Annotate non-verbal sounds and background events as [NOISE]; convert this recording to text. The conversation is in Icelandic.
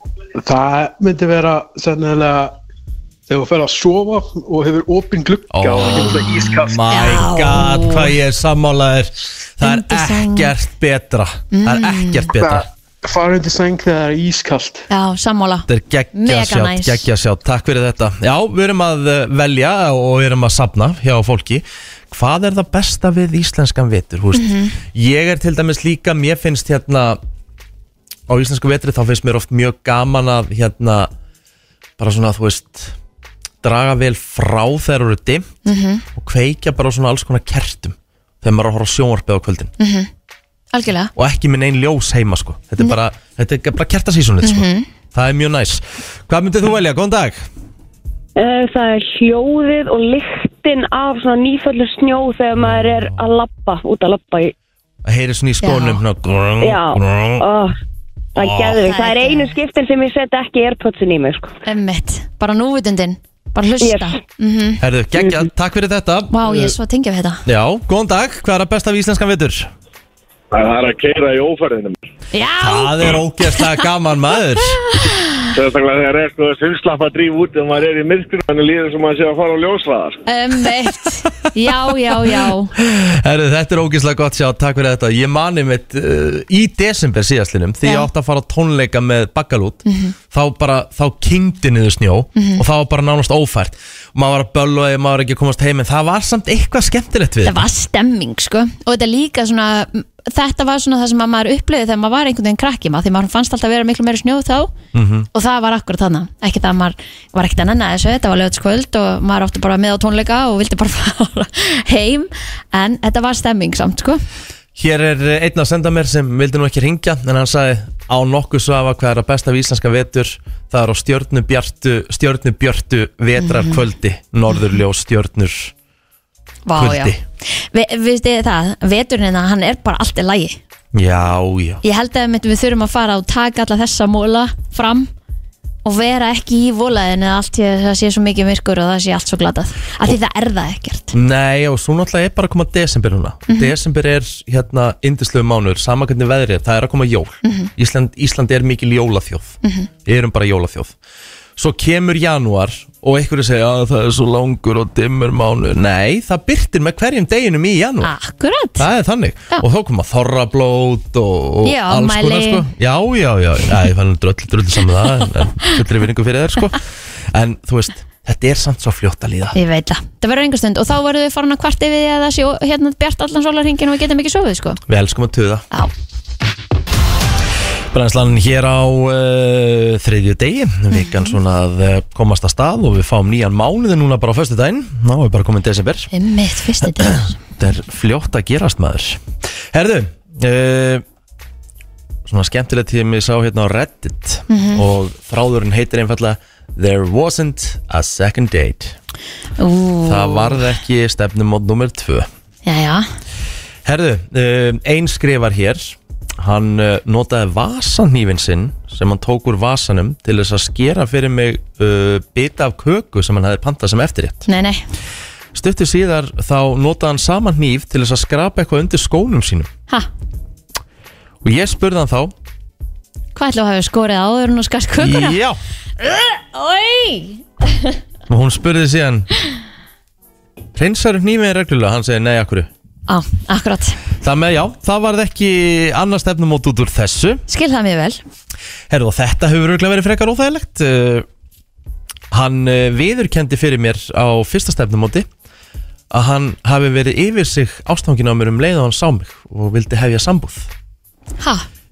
Það myndi vera sennilega þegar þú fer að sofa og hefur opinn glugga og það kemur það ískast My god, hvað ég er sammálaður Það er Undir sæng. ekkert betra. Það er ekkert betra. Fara undir sæng þegar það er ískalt. Já, sammála. Þetta er Mega sjátt, næs. geggja sjátt, takk fyrir þetta. Já, við erum að uh, velja og við erum að sapna hjá fólki Hvað er það besta við íslenskan vetur? Mm Mhm. Ég er til dæmis líka, mér finnst hérna á íslensku vetri þá finnst mér oft mjög gaman að hérna bara svona, þú veist draga vel frá þegar eru dimmt Mhm. og kveikja bara svona alls konar kertum þegar maður er að horfa sjónvarpið á kvöldin Mhm. Algjörlega og ekki með neinn ljós heima sko þetta er bara, þetta er bara kertasísunit sko Mhm. það er mjög næs hvað myndið þú velja, góðan dag það er hljóðið og lyktin af svona nýföllu snjó þegar maður er að labba, út að labba í. Það heyri svona í skónum svona grung, Já, grung. ó, það Ó. geðvig. Það er einu skiptin sem ég set ekki airpodsin í mig, sko. Emmitt, bara núvitundin Bara hlusta yes. Herðu, geggja, takk fyrir þetta Vá, ég er svo að tengja við þetta Já, góðan dag, hvað er að besta við íslenskan vitur? Það er að keira í ófærðinum. Já Það er ógeðslega gaman maður [LAUGHS] Sérstaklega þegar er sko sinnslapp að drífa út og maður er í myrkur og líður sem maður sé að fara á ljósraðar. Emmitt Já, já, já Herðu, þetta er ógeðslega gott sjá, takk fyrir þetta Ég mani mitt uh, í desember síðastlinum Því ég Já. átti að fara á tónleika með bakkalút Mhm. Þá bara, þá kyngdi niður snjó Mhm. Og það var bara nánast ófært maður var að bölva og maður var ekki að komast heim En það var samt eitthvað skemmtilegt við Það var stemming, sko. Og þetta líka svona Þetta var svona það sem að maður upplifði þegar maður var einhvern veginn krakki maður Því maður fannst alltaf vera miklu meiri snjóð þá. Mhm. Og það var akkurat þannig Ekki það að maður var ekkert að nenna þessu Þetta var lögutskvöld og maður átti bara með á tónleika Og vildi bara [LAUGHS] fara heim. En þetta var stemming samt, sko Hér er einn að senda mér sem vildi nú ekki ringja En hann sagði á nokkuð svafa hvað er að besta við íslenska vetur? Það er á stjörnubjartu, stjörnubjartu vetrarkvöldi Norðurljós stjörnur Vá, kvöldi. Vi, Við þið það, veturinn hann er bara allt í lagi. Já, já. Ég held að við þurfum að fara og taka alla þessa móla fram og vera ekki í volaðinu allt í að það sé svo mikið myrkur og það sé allt svo glatað af því það er það ekkert Nei, og svo náttúrulega er bara að koma desember núna Mhm. Desember er hérna indislegu mánuður Sama hvernig veðrið það er að koma jól Mhm. Ísland, Ísland er mikil jólaþjóð Mhm. Við erum bara jólaþjóð Svo kemur janúar og einhverju segja að það er svo langur og dimmur mánuður. Nei, það byrtir með hverjum deginum í janúar. Akkurat. Það er þannig. Og þá koma þorrablót og, og Já, alls konar afmæli. sko. Já, já, já, Æ, það er drull, drull saman það en- En fullri vinningu fyrir þér sko. En þú veist, þetta er samt svo fljótt að líða. Ég veit það, það verður einhver stund. Og þá verður við farin að kvart yfir því að það sé hérna bjart allan sólarhingin og við getum ekki sofið sko. Við elskum að tuða. Já. Brænslan hér á uh, þriðju degi. Vikan svona að uh, komast að stað Og við fáum nýjan mánuði núna bara á föstu daginn Ná, við bara komin desember. Einmitt, fyrsti [CLEARS THROAT] dag Þetta er fljótt að gerast maður. Herðu uh, Svona skemmtilegt því að ég sá hérna á Reddit Mhm. Og þráðurinn heitir einfallega There wasn't a second date. Ú, Það varð ekki stefnumót nummer tvö. Jæja, Herðu, uh, ein skrifar hér Hann uh, notaði vasanhýfin sinn sem hann tók úr vasanum til þess að skera fyrir mig uh, bita af köku sem hann hefði pantað sem eftirrétt. Nei nei. Stuttu síðar þá notaði hann saman hníf til þess að skrapa eitthvað undir skónum sínum. Ha, og ég spurði hann þá hvað ætlum að hafa skorið áður en að skast kökuna? Já. Ói [LAUGHS] og hún spurði síðan Reynsar hnífið reglulega? Hann segi nei, akkur Á, akkurat. Það með já, það varð ekki annar stefnumót út úr þessu. Skil það mjög vel. Herðu og þetta hefur örugglega verið frekar óþægilegt. Uh, Hann uh, viðurkendi fyrir mér á fyrsta stefnumóti að hann hafi verið yfir sig ástangin á mér um leið og hann sá mig og vildi hefja sambúð. Ha,